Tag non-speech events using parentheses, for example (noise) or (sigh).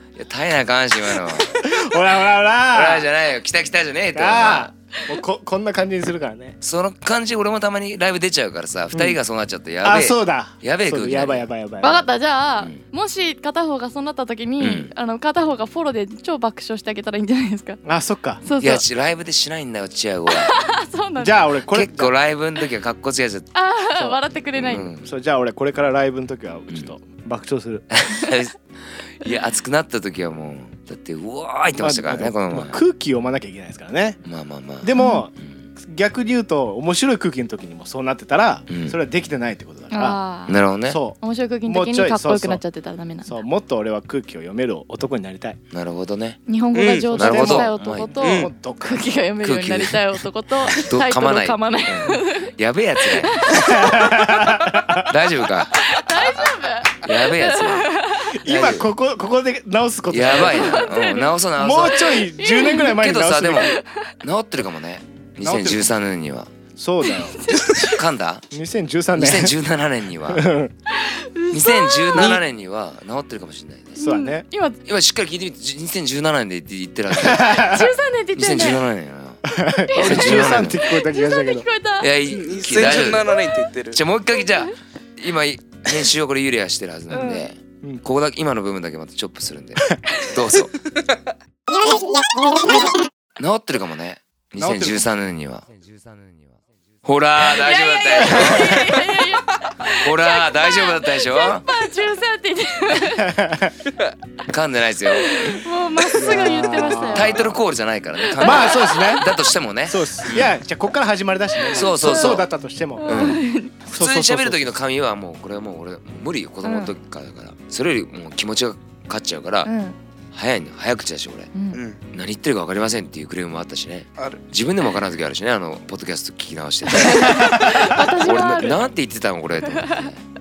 いや耐えなあかんし今のは。ほらほらほほらじらゃないよ来た来たじゃねえってお前あ。あもうここんな感じにするからねその感じ俺もたまにライブ出ちゃうからさ二人がそうなっちゃってやべえ。あそうだやべえそうだ空気やばいやばいやばいわかったじゃあ、うんもし片方がそうなった時に、うんあの片方がフォローで超爆笑してあげたらいいんじゃないですかあそっかそういそうやちライブでしないんだよチアゴは。あそうなんだじゃあ俺これ結構ライブの時は格好つけちゃって。あーそう笑ってくれない、うんそうじゃあ俺これからライブの時はちょっと爆笑する、 (laughs) いや熱くなった時はもうだってうわー言ってましたからねこまあの前まあ。空気読まなきゃいけないですからねまあまあまあ。でも。も、うん逆に言うと面白い空気の時にもそうなってたら、うんそれはできてないってことだかああなるほどら、ね。そ面白い空気の時もうちょにいかっこよくなっちゃってたらダメなうんだそうもっと俺は空気を読める男になりたいなるほどね。日本語が上手にしたい男と、うもっと空気が読めるようになりたい男とどタイト噛ルをまない。噛まないうんやべえやつね。大丈夫か。大丈夫。やべえやつね。今ここここで直すことやばいな。うん直そう直 (laughs) もそう。ちょい10年ぐらいう前けにど直すさべできも治ってるかもね。治ってる2013年にはそうだよ噛んだ。 2013年2017年には。2017年には治ってるかもしれないね。そうだね、今13今しっかり聞いてみてじ2017年でって言ってるはず。年って言ったよ2017年ねやな。俺13って2017聞こえた気がしたけ聞どこえたいやいい大丈夫。 2017年って言ってるじゃあもう一回じゃあ今編集をこれユリアしてるはずなんで、うんここだけ今の部分だけまたチョップするんでどう (laughs) ぞ治ってるかもね治ってる2013年にはほら大丈夫だったでしいやいやいやょほら大丈夫だったでしょパー13って言っ噛んでないですよてもうまっすぐ言ってましたよタイトルコールじゃないからねまあそううですねだとしてもねそうですいやじゃあこっから始まりだしねそうそうそうだったとしても、うん普そうそうそうそう通に喋る時の髪はもうこれはもう俺無理よ子供の時からだから、それよりもう気持ちが勝っちゃうから、うん早いの早口だし俺うんうん何言ってるか分かりませんっていうクレームもあったしねある自分でも分からん時あるしねあのポッドキャスト聞き直 (laughs) してて私俺はあなるなんて言ってたのこれと思ってちょっ